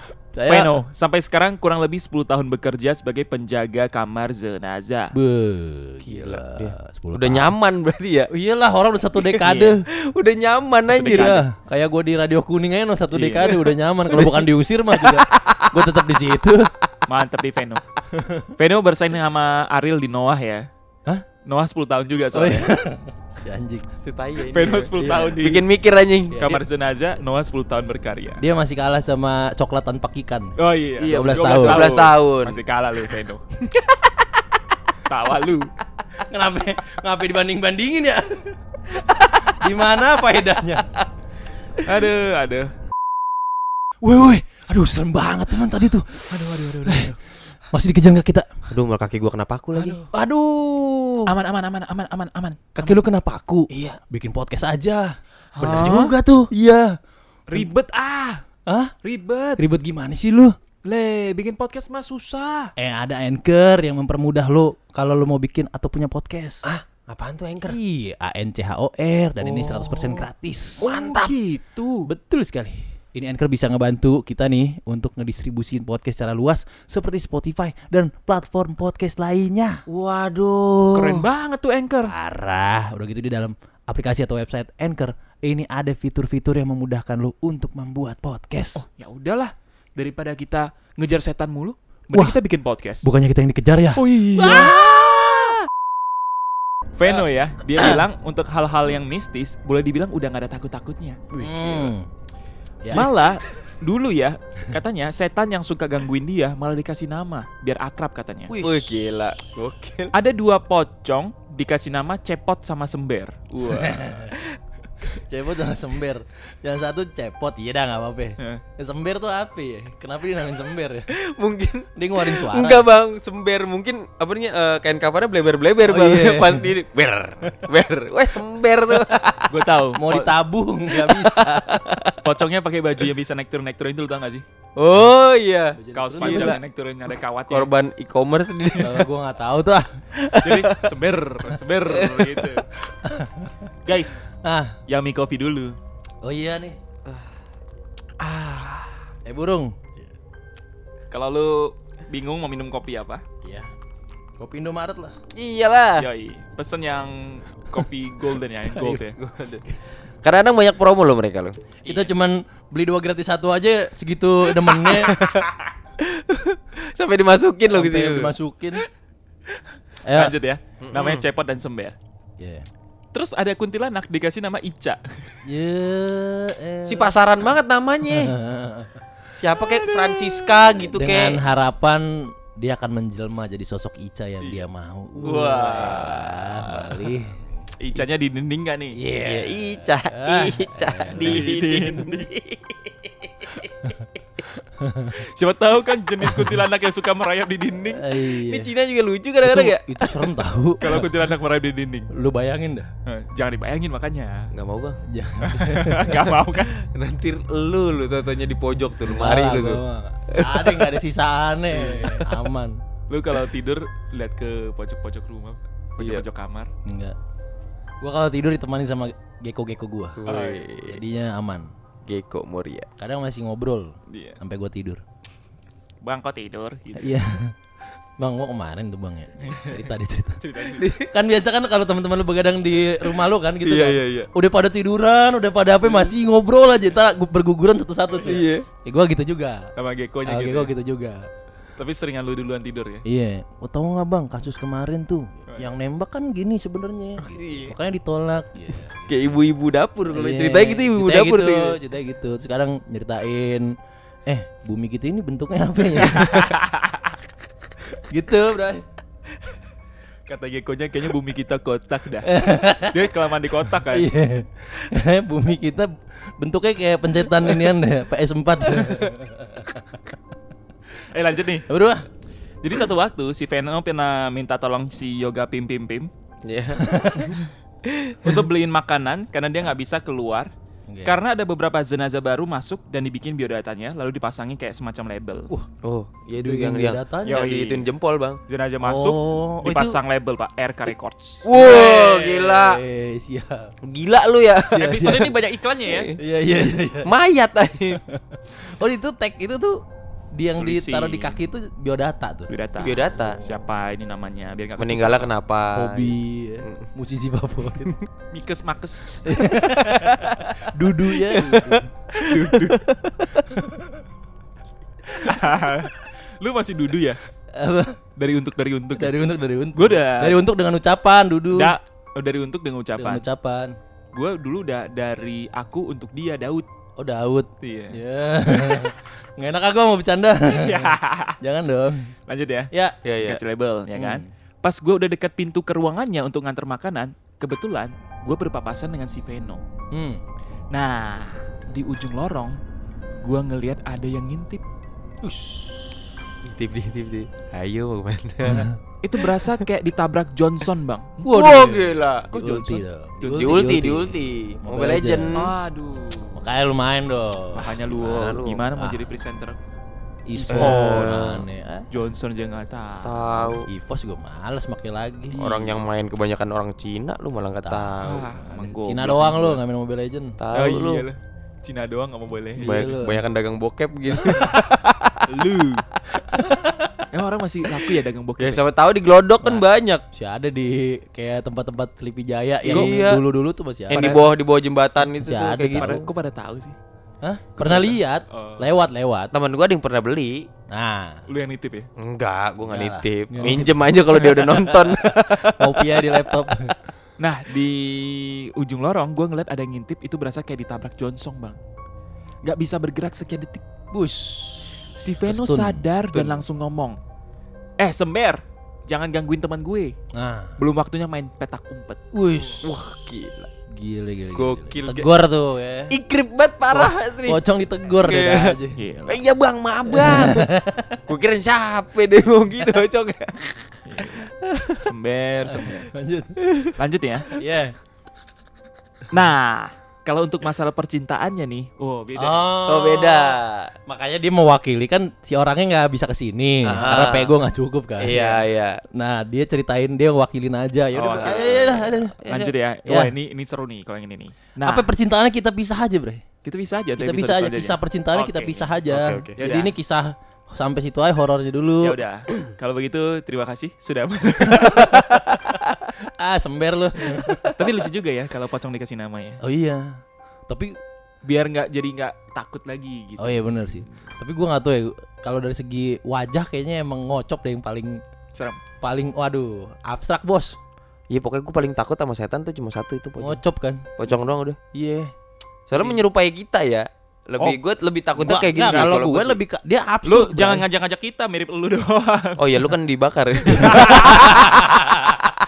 Saya Veno sampai sekarang kurang lebih 10 tahun bekerja sebagai penjaga kamar jenazah. Be, Gila, gila. dia. 10 Udah tahun. nyaman berarti ya. Iyalah orang udah satu dekade. Udah nyaman anjir. dekade. Iya, kayak gue di radio kuning aja no satu Iya. dekade udah nyaman. Kalau bukan diusir mah juga gue tetap di situ. Mantap di Veno. Veno bersaing sama Ariel di Noah ya. Hah? Noah 10 tahun juga Oh, iya. soalnya. si anjing. Si tai ya ini. Veno 10 tahun di Iya. Bikin mikir anjing. kamar jenazah, Noah 10 tahun berkarya. Dia masih kalah sama coklat tanpa kikan. Oh iya, Iya, 12 tahun. 12 tahun. Masih kalah lu Veno. Tawa lu. Kenapa? Ngapa dibanding-bandingin ya? di mana faedahnya? Aduh, aduh. Woi woi, aduh serem banget teman tadi tuh. Aduh aduh aduh. aduh, Masih dikejar nggak kita? Aduh, mal kaki gua kenapa aku lagi? Aduh. Aman aman aman aman aman aman. Kaki lu kenapa aku? Iya. Ah? Bikin podcast aja. Bener juga tuh. Iya. Ribet ah. Hah? Ribet. Ribet gimana sih lu? Le, bikin podcast mah susah. Eh ada anchor yang mempermudah lu kalau lu mau bikin atau punya podcast. Ah, apaan tuh anchor? Iya, A N C H O R dan ini 100% gratis. Mantap. Oh, gitu. Betul sekali. Ini Anchor bisa ngebantu kita nih untuk ngedistribusin podcast secara luas seperti Spotify dan platform podcast lainnya. Waduh. Keren banget tuh Anchor. Parah, udah gitu di dalam aplikasi atau website Anchor ini ada fitur-fitur yang memudahkan lu untuk membuat podcast. Ya udahlah, daripada kita ngejar setan mulu, mending Wah. kita bikin podcast. Bukannya kita yang dikejar ya? Oh iya. Veno ya, dia bilang untuk hal-hal yang mistis boleh dibilang udah nggak ada takut-takutnya. Hmm. Ya. Malah dulu ya, katanya setan yang suka gangguin dia malah dikasih nama biar akrab katanya. Wih. Wih gila, gokil. Ada dua pocong dikasih nama cepot sama sember. Wah. Cepot sama sember. Yang satu cepot, iya dah nggak apa-apa. Yang sember tuh apa ya? Kenapa dia namain sember ya? mungkin Dia ngeluarin suara. enggak bang, sember mungkin apa namanya eh, kain kafarnya bleber-bleber Oh, bang. iya. Pas di ber, ber, weh sember tuh. Gue tahu. Mau po- ditabung nggak bisa. pocongnya pakai baju yang bisa naik turun naik turun itu lu tau gak sih? oh iya, Kaos turun panjang bisa. yang naik turun yang ada ya. kawatnya. korban e-commerce di. Kalau gua nggak tahu tuh. ah. Jadi sember, sember gitu. Guys, Ah, yang mie coffee dulu. Oh iya nih. Ah. Eh burung. Kalau lu bingung mau minum kopi apa? Iya. Kopi Indomaret lah. Iyalah. Yoi, pesen yang kopi golden ya, yang gold ya. Karena kadang banyak promo loh mereka loh. Kita cuman beli dua gratis satu aja segitu demennya Sampai dimasukin loh sampai ke sini. dimasukin. Eh, Lanjut ya. Namanya cepot dan sember. Iya. Terus ada kuntilanak dikasih nama Ica. Ya, eh. Si pasaran banget namanya. Siapa kayak Francisca gitu Dengan kayak. harapan dia akan menjelma jadi sosok Ica yang dia mau. Ah, Wah. Bali. Icanya di dinding gak nih? Iya, Ica, Ah. Ica di dinding. Siapa tahu kan jenis kuntilanak yang suka merayap di dinding. Eh, Ini Iya. Cina juga Itu, lucu kadang-kadang ya. itu serem tahu. Kalau kuntilanak merayap di dinding. Lu bayangin dah. Eh, Jangan dibayangin makanya. Gak mau bang. Jangan. Gak mau kan? Nanti lu lu tanya di pojok tuh lemari Parah lu gua tuh. mah. Ada nggak ada sisaannya? Aman. Lu kalau tidur lihat ke pojok-pojok rumah, pojok-pojok kamar. Enggak. Gua kalau tidur ditemani sama geko-geko gua. Woi, Jadinya aman. Geko Moria. Kadang masih ngobrol Iya. sampai gua tidur. Bang kok tidur? Gitu. Iya. Bang, gua kemarin tuh bang ya cerita di cerita. kan biasa kan kalau teman-teman lu begadang di rumah lu kan gitu Iya, kan. iya, iya. Udah pada tiduran, udah pada apa masih ngobrol aja. Entar gua berguguran satu-satu tuh. Iya. Ya, gua gitu juga. Sama gekonya Ah, gitu. Geko gitu juga. Tapi seringan lu duluan tidur ya. Iya. Oh, tahu nggak bang kasus kemarin tuh? yang nembak kan gini sebenarnya gitu. Iya. makanya ditolak Kayak ibu-ibu dapur kalau Iya, ceritanya gitu ibu-ibu ceritanya dapur gitu, tuh. ceritanya gitu Terus sekarang nyeritain eh bumi kita ini bentuknya apa ya gitu bro Kata Gekonya kayaknya bumi kita kotak dah. Dia kelamaan di kotak kan. Iya. Bumi kita bentuknya kayak pencetan inian ya, deh, PS4. Eh lanjut nih. Berdua. Ah. Jadi satu waktu si Venom pernah minta tolong si Yoga Pim Pim Pim Iya. untuk beliin makanan karena dia nggak bisa keluar. Oke. Karena ada beberapa jenazah baru masuk dan dibikin biodatanya lalu dipasangin kayak semacam label. Oh, iya itu Dengan yang yang datanya. yang Yoi. dihitung jempol, Bang. Jenazah masuk Oh, itu- dipasang label Pak RK Records. Oh, Wow, gila. Eh, siap. Gila lu ya. Episode ini banyak iklannya ya. Iya iya iya. iya. Mayat aja. Oh, itu tag itu tuh di yang Polisi. ditaruh di kaki itu biodata tuh. Biodata. Biodata. Siapa ini namanya? Biar nggak Meninggalnya kenapa? Hobi ya. Mm. musisi favorit. Mikes Makes. Dudu ya. Lu masih dudu ya? Apa? Dari untuk dari untuk. ya? Dari untuk dari untuk. Gua udah- Dari untuk dengan ucapan, Dudu. Da- oh, dari untuk dengan Dengan ucapan. ucapan. Gue dulu udah dari aku untuk dia Daud. Oh, Daud. Iya. Ya. Nggak enak aku mau bercanda. Jangan dong. Lanjut ya. Ya. Iya, iya. Dikasih label ya kan. Pas gue udah dekat pintu ke ruangannya untuk nganter makanan, kebetulan gue berpapasan dengan si Veno. Hmm. Nah, di ujung lorong gue ngelihat ada yang ngintip. Ush. Tip tip tip tip. Ayo mau kemana? Itu berasa kayak ditabrak Johnson bang. Wow, gila. Kok Diulti dong. Johnson? Di ulti, di ulti. Mobile Ah. Legend. Aduh. Makanya lu main dong. Makanya lu, Makanya lu. gimana Ah. mau jadi presenter? E-sport. Aneh, ah. Johnson aja nggak tahu. Tahu. E-sport juga males pakai lagi. Orang yang main kebanyakan orang Cina lu malah nggak Iya. tahu. Ah, emang Cina goblok doang gua. lu nggak main Mobile Legend. Tahu iya lu. lah. Cina doang nggak mau boleh. Iya Banyak lu. kebanyakan dagang bokep gitu. lu. Emang orang masih laku ya dagang bokep. ya ya? siapa tahu di Glodok kan banyak. Si ada di kayak tempat-tempat Sleepy Jaya yang Iya. dulu-dulu tuh Eh, masih Yang ada. di bawah di bawah jembatan itu Masih tuh, ada kayak gitu. Pada, kok pada tahu sih? Hah? Pernah lihat? Oh. Lewat-lewat. Teman gua ada yang pernah beli. Nah, Lu yang nitip ya? Enggak, gua Enggak Iya nggak lah. nitip. Minjem aja kalau dia udah nonton. kopinya di laptop. Nah, di ujung lorong gue ngeliat ada yang ngintip itu berasa kayak ditabrak Johnson bang. Gak bisa bergerak sekian detik. Bus. Si Veno Terus tun, sadar dan langsung ngomong. Eh sember, jangan gangguin teman gue. Nah, Belum waktunya main petak umpet. wush. Wah, gila. Gile gile. gile, Gokil, gile. ge- Tegur tuh ya. Ikrip banget parah asli. Pocong ditegur deh Iya. aja. Gila. Eh, Iya bang, maaf bang. Gue kira siapa deh mau gitu cok. Sember, sember. Lanjut. Lanjut ya. Iya. Nah, kalau untuk masalah percintaannya nih, oh beda. Oh beda. Makanya dia mewakili kan si orangnya nggak bisa kesini Aha. karena pego nggak cukup kan. Ah. Iya iya. Nah dia ceritain dia wakilin aja ya. Oh, oke. Lanjut ya. Ya. Wah, ini ini seru nih kalau yang ini nih. Nah, Apa percintaannya kita pisah aja bre? kita bisa aja tuh Kita episode pisah aja selanjutnya. kisah percintaannya kita Oke. pisah aja. Oke, oke. Jadi Yaudah. ini kisah sampai situ aja horornya Ya dulu. udah. Kalau begitu terima kasih sudah. Ah sember lu. Tapi lucu juga ya kalau pocong dikasih nama ya. oh iya. Tapi Biar nggak jadi nggak takut lagi gitu. oh iya bener sih. Tapi gua nggak tahu ya. Kalau dari segi wajah kayaknya emang ngocop deh yang paling Serem. paling waduh abstrak bos. Iya pokoknya gue paling takut sama setan tuh cuma satu itu pocong. Ngocop kan. Pocong doang udah. Iya. Oh. Soalnya menyerupai kita ya. Lebih gue lebih takutnya Gua- kayak gini. enggak, sih, Kalau gue sih. lebih ke- dia Lu absurd. jangan Bang. ngajak-ngajak kita mirip lu doang. Oh ya lu kan dibakar. ya.